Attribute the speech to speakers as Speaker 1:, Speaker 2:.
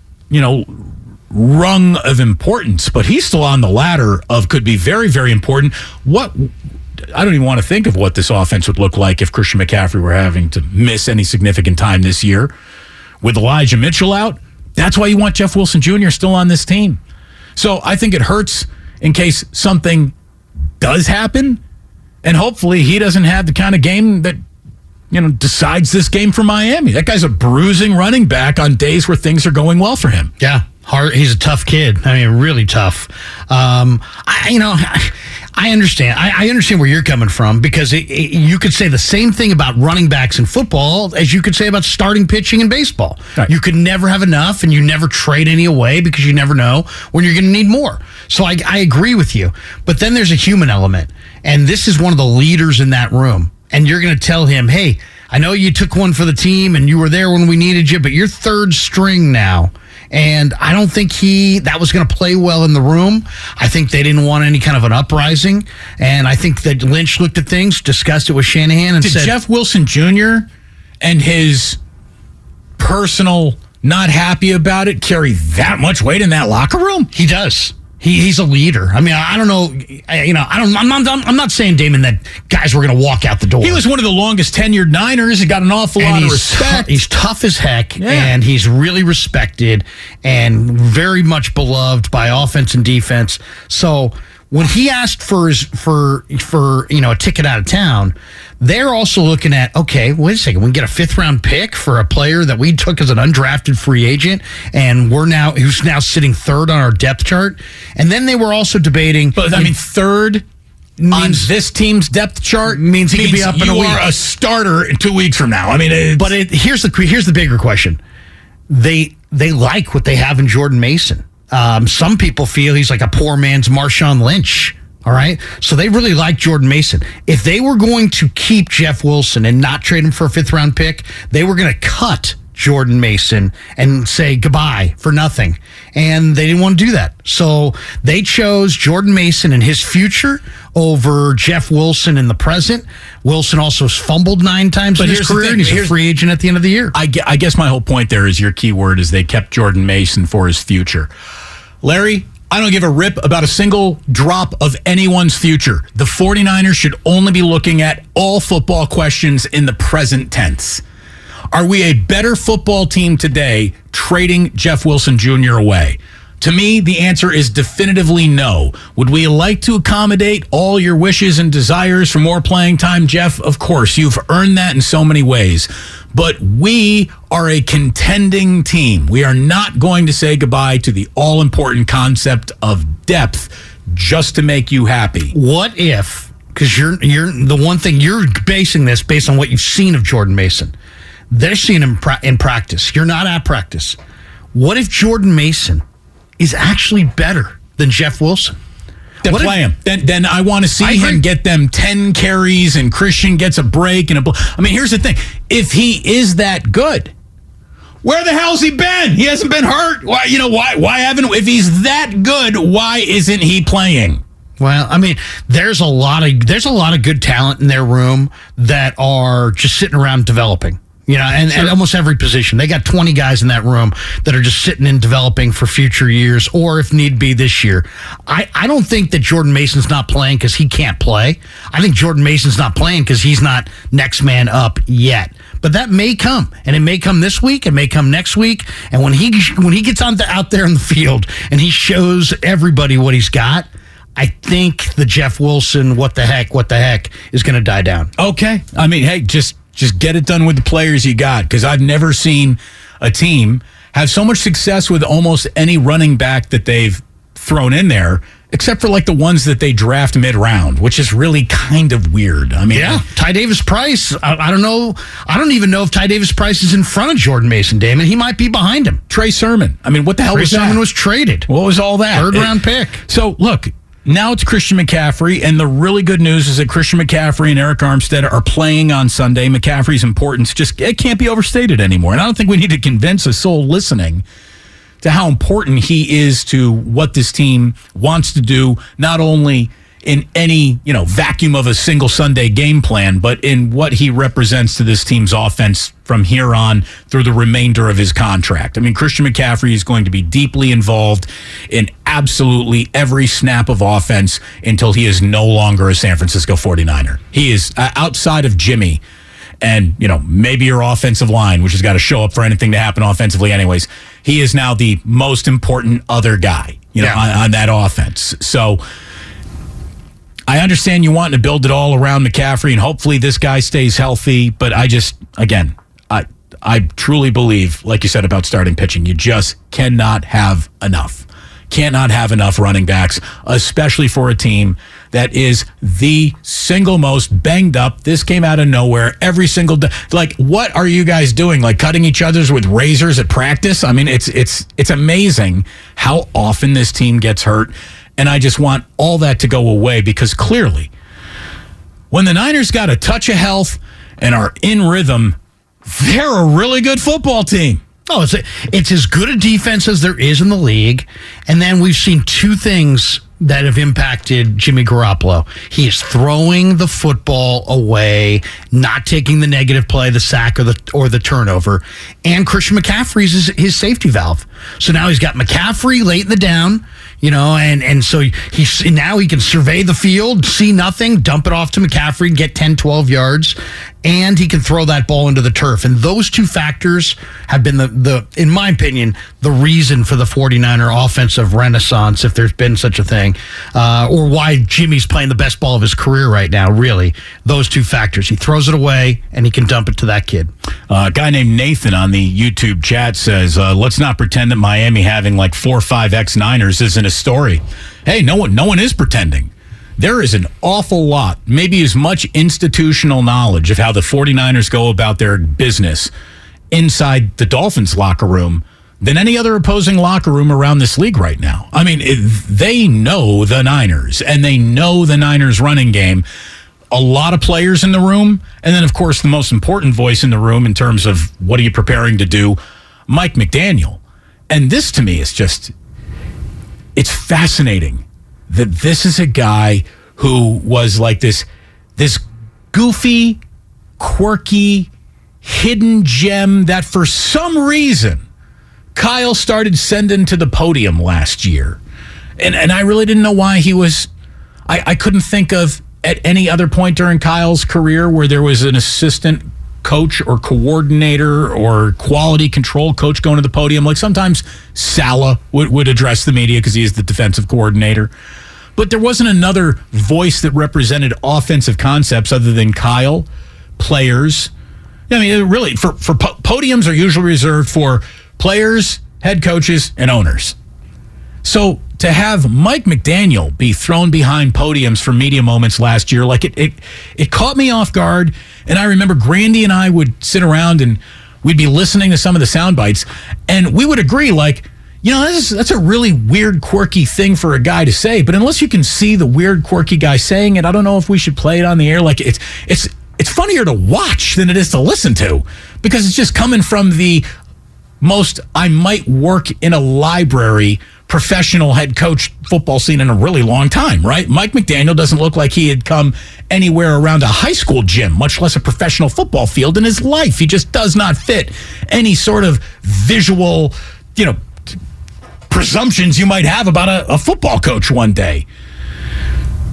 Speaker 1: you know, rung of importance, but he's still on the ladder of could be very, very important. What I don't even want to think of what this offense would look like if Christian McCaffrey were having to miss any significant time this year. With Elijah Mitchell out, that's why you want Jeff Wilson Jr. still on this team. So I think it hurts in case something does happen, and hopefully he doesn't have the kind of game that you know decides this game for Miami. That guy's a bruising running back on days where things are going well for him.
Speaker 2: Yeah, hard. He's a tough kid. I mean, really tough. Um, I, you know, I understand. I, I understand where you're coming from because it, it, you could say the same thing about running backs in football as you could say about starting pitching in baseball.
Speaker 1: Right.
Speaker 2: You could never have enough, and you never trade any away because you never know when you're going to need more. So I, I agree with you. But then there's a human element, and this is one of the leaders in that room. And you're going to tell him, "Hey, I know you took one for the team, and you were there when we needed you, but you're third string now." And I don't think he that was going to play well in the room. I think they didn't want any kind of an uprising, and I think that Lynch looked at things, discussed it with Shanahan, and
Speaker 1: Did
Speaker 2: said,
Speaker 1: Jeff Wilson Jr. and his personal not happy about it carry that much weight in that locker room?
Speaker 2: He does. He, he's a leader. I mean, I don't know. I, you know, I don't. I'm not. I'm not saying Damon that guys were going to walk out the door.
Speaker 1: He was one of the longest tenured Niners. He got an awful
Speaker 2: and
Speaker 1: lot of
Speaker 2: he's
Speaker 1: respect.
Speaker 2: tou- he's tough as heck,
Speaker 1: Yeah.
Speaker 2: and he's really respected and very much beloved by offense and defense. So when he asked for his for for you know a ticket out of town, they're also looking at okay, wait a second, we can get a fifth round pick for a player that we took as an undrafted free agent, and we're now who's now sitting third on our depth chart, and then they were also debating.
Speaker 1: But I mean, third on
Speaker 2: Means-
Speaker 1: this team's depth chart
Speaker 2: Means he could be up in a
Speaker 1: you
Speaker 2: week.
Speaker 1: are a starter in two weeks from now. I mean, it's,
Speaker 2: But it, here's the here's the bigger question. They they like what they have in Jordan Mason. Um, some people feel he's like a poor man's Marshawn Lynch. All right, so they really like Jordan Mason. If they were going to keep Jeff Wilson and not trade him for a fifth round pick, they were going to cut Jordan Mason and say goodbye for nothing. And they didn't want to do that. So they chose Jordan Mason and his future over Jeff Wilson in the present. Wilson also has fumbled nine times
Speaker 1: But
Speaker 2: in his
Speaker 1: here's
Speaker 2: career, and he's a free agent at the end of the year.
Speaker 1: I, I guess my whole point there is your key word is they kept Jordan Mason for his future. Larry, I don't give a rip about a single drop of anyone's future. The 49ers should only be looking at all football questions in the present tense. Are we a better football team today trading Jeff Wilson Jr. away? To me, the answer is definitively no. Would we like to accommodate all your wishes and desires for more playing time, Jeff? Of course, you've earned that in so many ways. But we are a contending team. We are not going to say goodbye to the all important concept of depth just to make you happy.
Speaker 2: What if? Because you're you're the one thing you're basing this based on what you've seen of Jordan Mason. They're seeing him in practice. You're not at practice. What if Jordan Mason is actually better than Jeff Wilson?
Speaker 1: Then
Speaker 2: What if-
Speaker 1: play him. Then, then I want to see
Speaker 2: I agree.
Speaker 1: him get them ten carries, and Christian gets a break and a. I mean, here's the thing: if he is that good, where the hell's he been? He hasn't been hurt. Why? You know why? Why haven't? If he's that good, why isn't he playing?
Speaker 2: Well, I mean, there's a lot of there's a lot of good talent in their room that are just sitting around developing. You know, and, and almost every position. They got 20 guys in that room that are just sitting and developing for future years or if need be this year. I, I don't think that Jordan Mason's not playing because he can't play. I think Jordan Mason's not playing because he's not next man up yet. But that may come, and it may come this week. It may come next week. And when he when he gets on the, out there in the field and he shows everybody what he's got, I think the Jeff Wilson, what the heck, what the heck, is going to die down.
Speaker 1: Okay. I mean, hey, just just get it done with the players you got because I've never seen a team have so much success with almost any running back that they've thrown in there, except for like the ones that they draft mid round, which is really kind of weird. I mean,
Speaker 2: Yeah, Ty Davis Price. I, I don't know. I don't even know if Ty Davis Price is in front of Jordan Mason. Damon, he might be behind him.
Speaker 1: Trey Sermon. I mean, what the hell
Speaker 2: Trey
Speaker 1: was
Speaker 2: Sermon
Speaker 1: that?
Speaker 2: was traded.
Speaker 1: what was all that?
Speaker 2: Third
Speaker 1: It-
Speaker 2: round pick.
Speaker 1: So look, now it's Christian McCaffrey, and the really good news is that Christian McCaffrey and Arik Armstead are playing on Sunday. McCaffrey's importance just it can't be overstated anymore, and I don't think we need to convince a soul listening to how important he is to what this team wants to do, not only in any you know vacuum of a single Sunday game plan, but in what he represents to this team's offense from here on through the remainder of his contract. I mean, Christian McCaffrey is going to be deeply involved in absolutely every snap of offense until he is no longer a San Francisco 49er. He is uh, outside of Jimmy and you know maybe your offensive line which has got to show up for anything to happen offensively anyways he is now the most important other guy you know
Speaker 2: Yeah.
Speaker 1: on, on that offense so I understand you wanting to build it all around McCaffrey, and hopefully this guy stays healthy. But I just, again, I I truly believe, like you said about starting pitching, you just cannot have enough. Cannot have enough running backs, especially for a team that is the single most banged up. This came out of nowhere every single day. Like, what are you guys doing? Like cutting each other's with razors at practice? I mean, it's it's it's amazing how often this team gets hurt. And I just want all that to go away because clearly, when the Niners got a touch of health and are in rhythm, they're a really good football team.
Speaker 2: Oh, it's a, it's as good a defense as there is in the league. And then we've seen two things that have impacted Jimmy Garoppolo. He is throwing the football away, not taking the negative play, the sack or the or the turnover. And Christian McCaffrey's his, his safety valve. So now he's got McCaffrey late in the down, you know, and and so he's now he can survey the field, see nothing, dump it off to McCaffrey, get 10, 12 yards, and he can throw that ball into the turf. And those two factors have been the the in my opinion, the reason for the 49er offensive renaissance if there's been such a thing uh, or why Jimmy's playing the best ball of his career right now. Really, those two factors. He throws it away, and he can dump it to that kid.
Speaker 1: Uh, a guy named Nathan on the YouTube chat says, uh, "Let's not pretend that Miami having like four or five X Niners isn't a story." Hey, no one, no one is pretending. There is an awful lot, maybe as much institutional knowledge of how the 49ers go about their business inside the Dolphins locker room than any other opposing locker room around this league right now. I mean, they know the Niners and they know the Niners running game. A lot of players in the room. And then, of course, the most important voice in the room in terms of what are you preparing to do, Mike McDaniel. And this to me is just, it's fascinating that this is a guy who was like this, this goofy, quirky, hidden gem that for some reason Kyle started sending to the podium last year. And and I really didn't know why he was I, I couldn't think of at any other point during Kyle's career where there was an assistant coach or coordinator or quality control coach going to the podium. Like sometimes Saleh would, would address the media because he is the defensive coordinator. But there wasn't another voice that represented offensive concepts other than Kyle, players. I mean, really, for, for po- podiums are usually reserved for players, head coaches, and owners. So to have Mike McDaniel be thrown behind podiums for media moments last year, like it, it, it caught me off guard. And I remember Grandy and I would sit around and we'd be listening to some of the sound bites, and we would agree, like, you know, that's, that's a really weird, quirky thing for a guy to say. But unless you can see the weird, quirky guy saying it, I don't know if we should play it on the air. Like it's it's it's funnier to watch than it is to listen to because it's just coming from the most I might work in a library professional head coach football scene in a really long time, right? Mike McDaniel doesn't look like he had come anywhere around a high school gym, much less a professional football field in his life. He just does not fit any sort of visual, you know, presumptions you might have about a, a football coach one day.